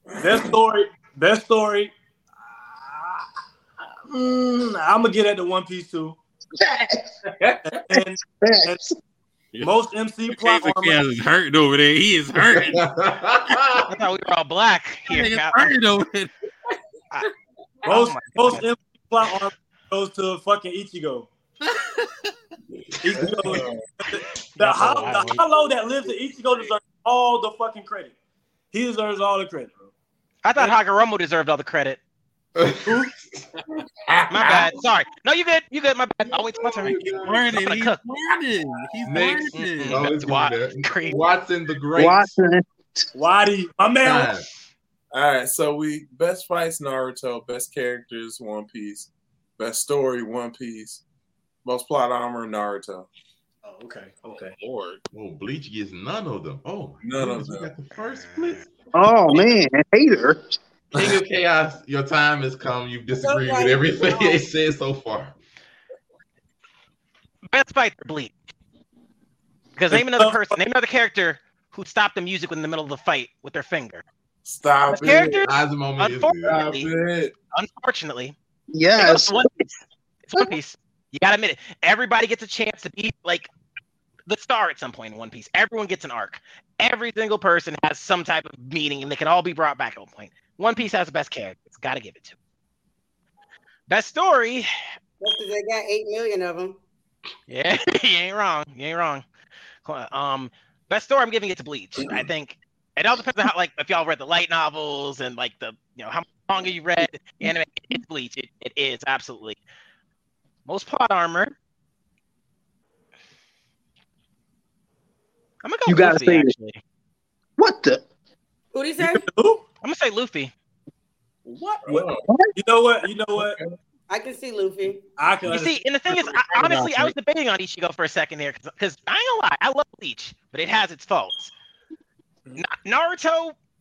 Best story, best story. Mm, I'm gonna get at the One Piece too. and, and most MC plot Case armor. Is hurting over there. He is hurting. I thought we were all black here. Nigga's Cap. hurting over there. Most Oh most MC plot armor goes to fucking Ichigo. Ichigo the, how, the hollow that lives in Ichigo deserves all the fucking credit. He deserves all the credit. Bro. I thought Hagoromo deserved all the credit. My bad. Sorry. No, you good. You good. My bad. I'll wait till my turn. He's learning. He's cook. learning. He's Next, learning. oh, it's Wa- good there. Watson the Great. Watson. Waddy, my man. Time. All right, so we best fights Naruto, best characters One Piece, best story One Piece, most plot armor Naruto. Oh, okay, okay. Oh, Lord. Well, Bleach gets none of them. Oh, None of we them. got the first split. Oh man, hater. King of Chaos, your time has come. You've disagreed with right. everything they said so far. Best fight for Bleach. Because name another person, name another character who stopped the music in the middle of the fight with their finger. Stop Best it. characters? Azumome is good. Stop Unfortunately, it. unfortunately, Yes. It's One Piece. It's One Piece. You gotta admit it. Everybody gets a chance to be like the star at some point in One Piece. Everyone gets an arc. Every single person has some type of meaning, and they can all be brought back at one point. One Piece has the best characters. Gotta give it to. 'em. Best story. That's 'cause they got eight million of them. Yeah, you ain't wrong. You ain't wrong. Um, best story. I'm giving it to Bleach. I think it all depends on how, like, if y'all read the light novels and like the, you know, how long manga you read. The anime. It's Bleach. It, it is absolutely. Most plot armor. I'm gonna go You gotta Luffy, say it. actually. What the? Who'd he say? Who? I'm gonna say Luffy. What? what? You know what? You know what? I can see Luffy. I can. You see, and the thing is, I, honestly, I was debating on Ichigo for a second here because I ain't gonna lie, I love Bleach, but it has its faults. Mm-hmm. Na- Naruto,